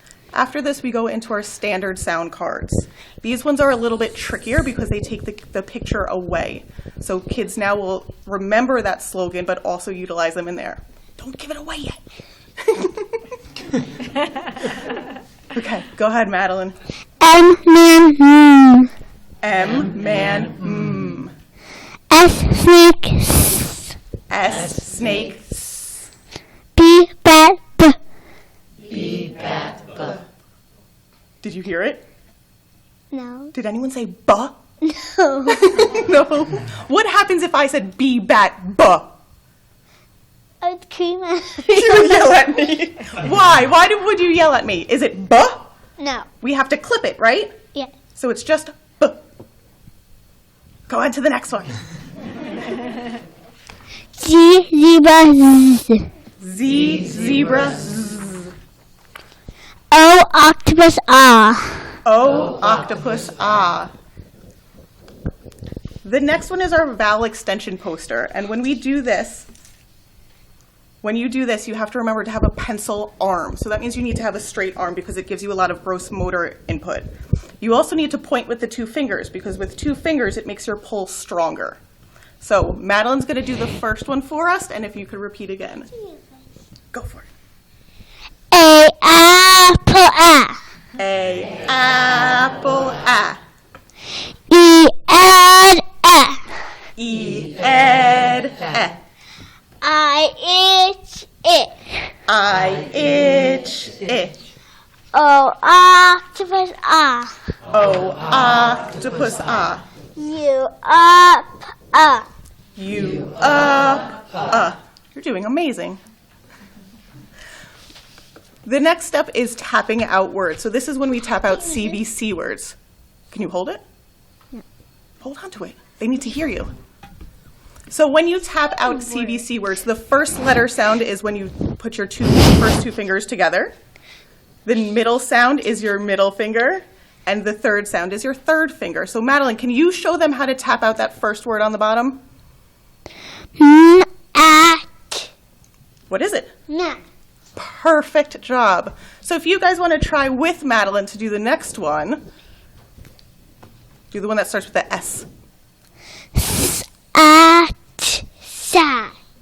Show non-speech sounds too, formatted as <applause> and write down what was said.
After this, we go into our standard sound cards. These ones are a little bit trickier because they take the, the picture away. So kids now will remember that slogan, but also utilize them in there. Don't give it away yet. <laughs> okay, go ahead, Madeline. M man hmm. M man mm. S snake s. S snake s. B bat b. Did you hear it? No. Did anyone say buh? <laughs> No. <laughs> no. What happens if I said be bat buh? Ice cream. You yell at me. Why? Why do, would you yell at me? Is it buh? no. We have to clip it, right? Yeah. So it's just buh. Go on to the next one. G zebra z. Z zebra z. O octopus ah. O octopus ah. The next one is our vowel extension poster. And when we do this, when you do this, you have to remember to have a pencil arm. So that means you need to have a straight arm because it gives you a lot of gross motor input. You also need to point with the two fingers because with two fingers it makes your pull stronger. So Madeline's going to do the first one for us, and if you could repeat again, go for it. A apple ah. A apple ah. E and ah. E ed eh. I itch it. I E itch itch. O octopus ah. Oh octopus ah. You up ah. You up uh. You're doing amazing. The next step is tapping out words. So this is when we tap out CBC words. Can you hold it? Hold on to it. They need to hear you. So when you tap out CBC words, the first letter sound is when you put your two first two fingers together. The middle sound is your middle finger, and the third sound is your third finger. So Madeline, can you show them how to tap out that first word on the bottom? N at What is it? nat. Perfect job. So if you guys want to try with Madeline to do the next one, do the one that starts with the S. at sat